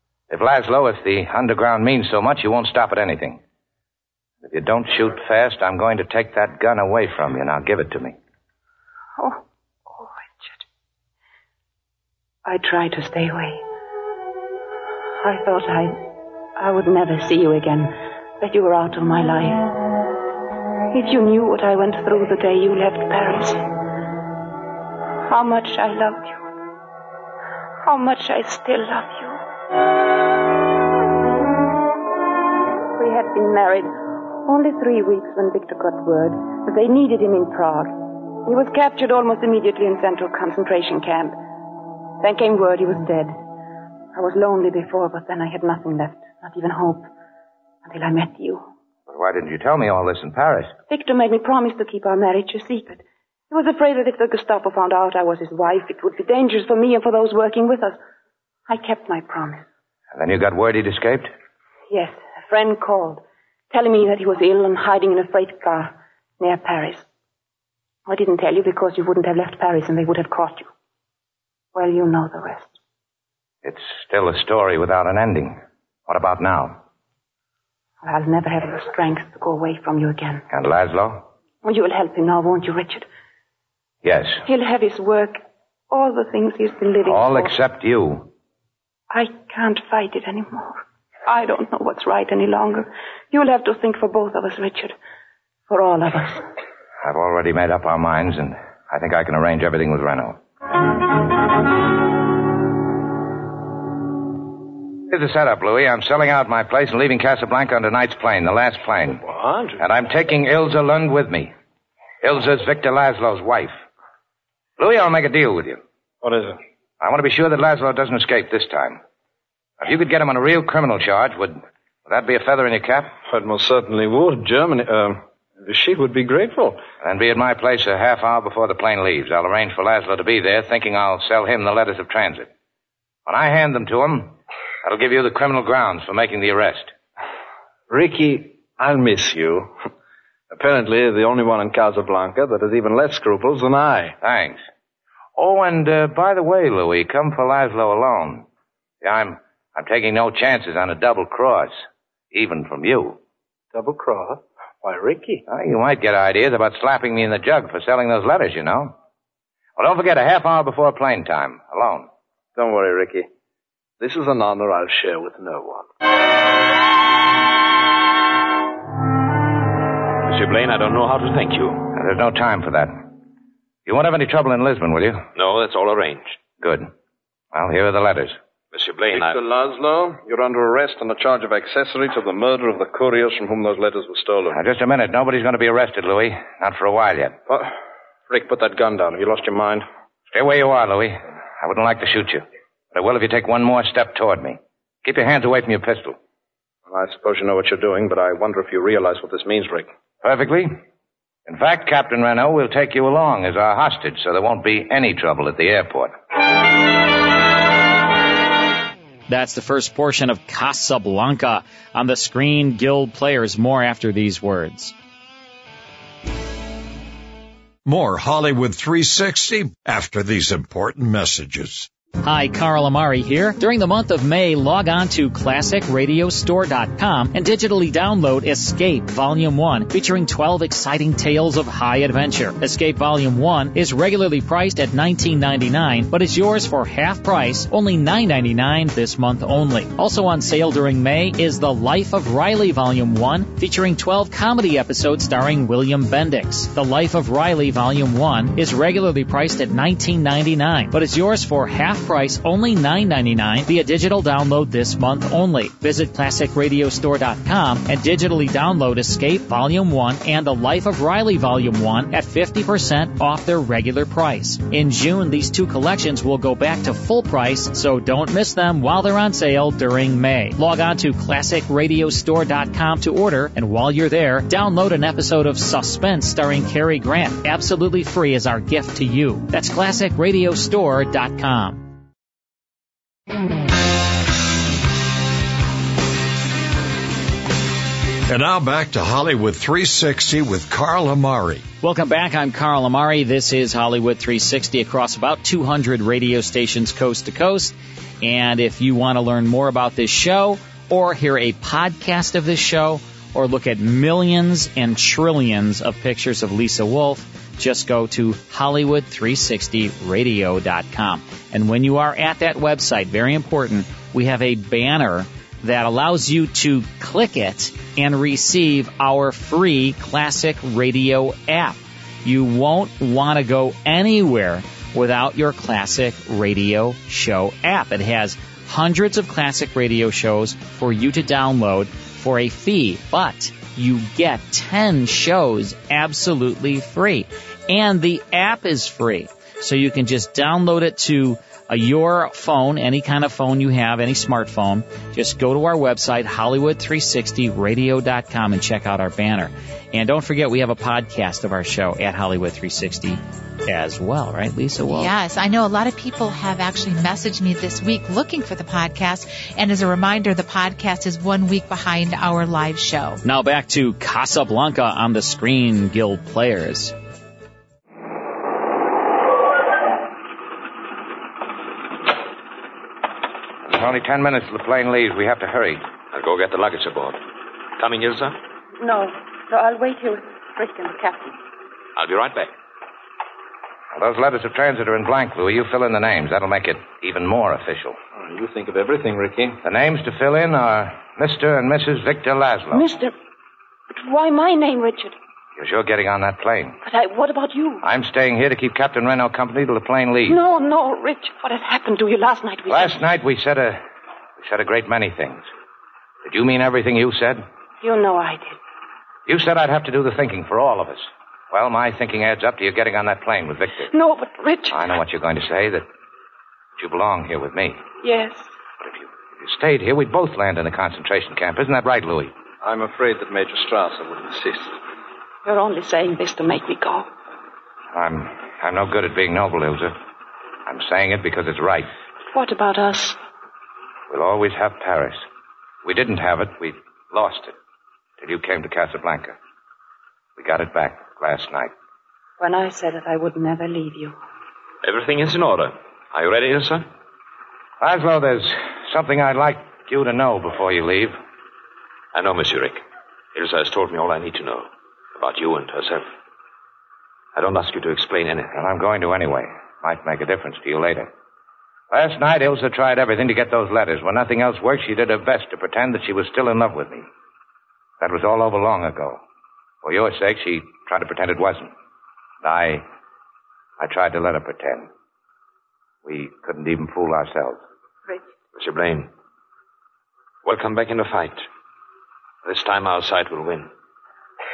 If Laszlo, if the underground means so much, you won't stop at anything. If you don't shoot fast, I'm going to take that gun away from you. Now give it to me. Oh, oh, Richard. I tried to stay away. I thought I, I would never see you again, that you were out of my life. If you knew what I went through the day you left Paris, how much I loved you, how much I still love you. We had been married only three weeks when Victor got word that they needed him in Prague. He was captured almost immediately in central concentration camp. Then came word he was dead. I was lonely before, but then I had nothing left, not even hope, until I met you. But why didn't you tell me all this in Paris? Victor made me promise to keep our marriage a secret. He was afraid that if the Gestapo found out I was his wife, it would be dangerous for me and for those working with us. I kept my promise. And then you got word he'd escaped? Yes, a friend called, telling me that he was ill and hiding in a freight car near Paris. I didn't tell you because you wouldn't have left Paris and they would have caught you. Well, you know the rest. It's still a story without an ending. What about now? I'll never have the strength to go away from you again. And Laszlo? Well, you'll help him now, won't you, Richard? Yes. He'll have his work, all the things he's been living All for. except you. I can't fight it anymore. I don't know what's right any longer. You'll have to think for both of us, Richard. For all of us. I've already made up our minds, and I think I can arrange everything with Renault. Here's the setup, Louis. I'm selling out my place and leaving Casablanca on tonight's plane, the last plane. What? And I'm taking Ilza Lund with me. Ilza's Victor Laszlo's wife. Louis, I'll make a deal with you. What is it? I want to be sure that Laszlo doesn't escape this time. If you could get him on a real criminal charge, would, would that be a feather in your cap? It most certainly would. Germany, um, she would be grateful. Then be at my place a half hour before the plane leaves. I'll arrange for Laszlo to be there, thinking I'll sell him the letters of transit. When I hand them to him, that'll give you the criminal grounds for making the arrest. Ricky, I'll miss you. Apparently, the only one in Casablanca that has even less scruples than I. Thanks. Oh, and uh, by the way, Louis, come for Laszlo alone. See, I'm I'm taking no chances on a double cross, even from you. Double cross? Why, Ricky. Uh, you might get ideas about slapping me in the jug for selling those letters, you know. Well, don't forget a half hour before plane time, alone. Don't worry, Ricky. This is an honor I'll share with no one. Monsieur Blaine, I don't know how to thank you. Now, there's no time for that. You won't have any trouble in Lisbon, will you? No, that's all arranged. Good. Well, here are the letters. Monsieur Blaine, Victor I... Laszlo, you're under arrest on the charge of accessory to the murder of the couriers from whom those letters were stolen. Now, just a minute. Nobody's going to be arrested, Louis. Not for a while yet. Uh, Rick, put that gun down. Have you lost your mind? Stay where you are, Louis. I wouldn't like to shoot you. But I will if you take one more step toward me. Keep your hands away from your pistol. Well, I suppose you know what you're doing, but I wonder if you realize what this means, Rick. Perfectly. In fact, Captain Renault will take you along as our hostage, so there won't be any trouble at the airport. That's the first portion of Casablanca on the screen. Guild players, more after these words. More Hollywood 360 after these important messages. Hi, Carl Amari here. During the month of May, log on to classicradiostore.com and digitally download Escape Volume 1, featuring 12 exciting tales of high adventure. Escape Volume 1 is regularly priced at $19.99, but is yours for half price, only $9.99 this month only. Also on sale during May is The Life of Riley Volume 1, featuring 12 comedy episodes starring William Bendix. The Life of Riley Volume 1 is regularly priced at $19.99, but is yours for half price only $9.99 via digital download this month only. Visit classicradiostore.com and digitally download Escape Volume 1 and The Life of Riley Volume 1 at 50% off their regular price. In June, these two collections will go back to full price, so don't miss them while they're on sale during May. Log on to classicradiostore.com to order, and while you're there, download an episode of Suspense starring Cary Grant, absolutely free as our gift to you. That's classicradiostore.com. And now back to Hollywood 360 with Carl Amari. Welcome back. I'm Carl Amari. This is Hollywood 360 across about 200 radio stations coast to coast. And if you want to learn more about this show or hear a podcast of this show or look at millions and trillions of pictures of Lisa Wolf, just go to Hollywood360radio.com. And when you are at that website, very important, we have a banner that allows you to click it and receive our free classic radio app. You won't want to go anywhere without your classic radio show app. It has hundreds of classic radio shows for you to download for a fee, but you get 10 shows absolutely free. And the app is free. So you can just download it to uh, your phone, any kind of phone you have, any smartphone. Just go to our website, Hollywood360radio.com, and check out our banner. And don't forget, we have a podcast of our show at Hollywood360 as well, right, Lisa? Well, Yes, I know a lot of people have actually messaged me this week looking for the podcast. And as a reminder, the podcast is one week behind our live show. Now back to Casablanca on the screen, Guild players. There's only ten minutes till the plane leaves. We have to hurry. I'll go get the luggage aboard. Coming, Ilsa? No, no, I'll wait here with Frisk and the captain. I'll be right back. Well, those letters of transit are in blank, Louis. You fill in the names. That'll make it even more official. Oh, you think of everything, Ricky. The names to fill in are Mr. and Mrs. Victor Laszlo. Mister, but why my name, Richard? You're sure getting on that plane. But I, what about you? I'm staying here to keep Captain Renault company till the plane leaves. No, no, Richard. What has happened to you last night? We Last night we said a we said a great many things. Did you mean everything you said? You know I did. You said I'd have to do the thinking for all of us. Well, my thinking adds up to you getting on that plane with Victor. No, but Richard. I know what you're going to say, that you belong here with me. If Yes. you stayed here, we'd both land in a concentration camp. Isn't that right, Louis? I'm afraid that Major Strasser would insist. You're only saying this to make me go. I'm I'm no good at being noble, Ilsa. I'm saying it because it's right. What about us? We'll always have Paris. We didn't have it. We lost it. Till you came to Casablanca. We got it back last night. When I said that I would never leave you. Everything is in order. Are you ready, Ilsa? Laszlo, there's something I'd like you to know before you leave. I know, Monsieur Rick. Ilsa has told me all I need to know about you and herself. I don't ask you to explain anything. Well, I'm going to anyway. Might make a difference to you later. Last night, Ilsa tried everything to get those letters. When nothing else worked, she did her best to pretend that she was still in love with me. That was all over long ago. For your sake, she tried to pretend it wasn't. I. I tried to let her pretend. We couldn't even fool ourselves. Richard. Monsieur Blaine, we'll come back in a fight. This time our side will win.